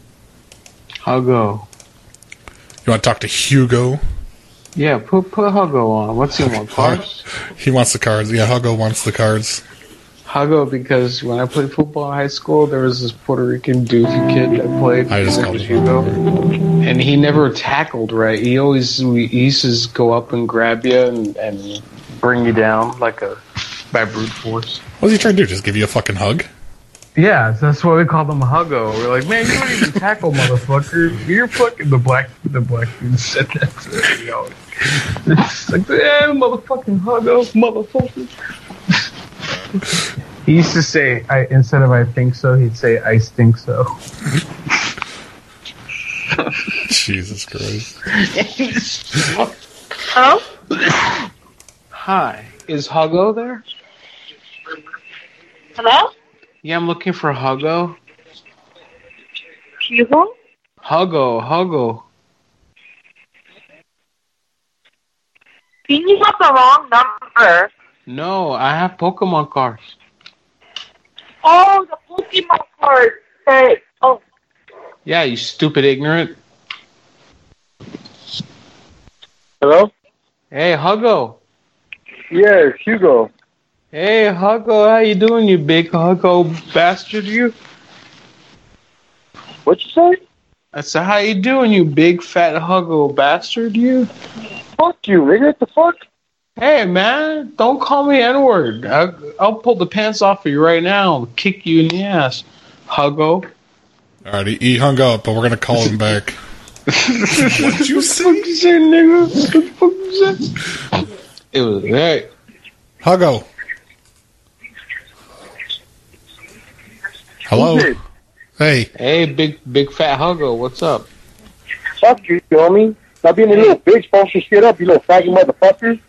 Hugo. You want to talk to Hugo? Yeah, put put Hugo on. What's he want? Cards? He wants the cards. Yeah, Hugo wants the cards. Hugo because when I played football in high school, there was this Puerto Rican doofy kid that played. I just His name called was him. Hugo, and he never tackled right. He always he used to just go up and grab you and, and bring you down like a by brute force. What's he trying to do? Just give you a fucking hug? Yeah, so that's why we call them Hugo. We're like, man, you don't even tackle, motherfucker. You're fucking the black. The black dude said that. To the radio. It's like, yeah, motherfucking Hugo, motherfucker. he used to say, I instead of I think so, he'd say I stink so. Jesus Christ. Hello? Hi, is Hugo there? Hello? Yeah, I'm looking for Hugo. Hugo? Hugo, Hugo. Didn't you have the wrong number? No, I have Pokemon cards. Oh, the Pokemon card. That, oh, Yeah, you stupid ignorant. Hello? Hey, Hugo. Yeah, it's Hugo. Hey, Hugo, how you doing, you big Hugo bastard, you? What you say? I said, how you doing, you big fat Hugo bastard, you? Fuck you, nigga. What the fuck? Hey, man, don't call me N-word. I'll, I'll pull the pants off of you right now and kick you in the ass, Hugo. Alright, he, he hung up, but we're going to call him back. What'd you What say? you say, nigga? What the fuck you say? It was that. Hugo. Hello. Who's it? Hey, Hey, big big fat Hugo, what's up? Fuck you, you know what I mean? Stop being a little bitch, phone shit up, you little faggot motherfucker.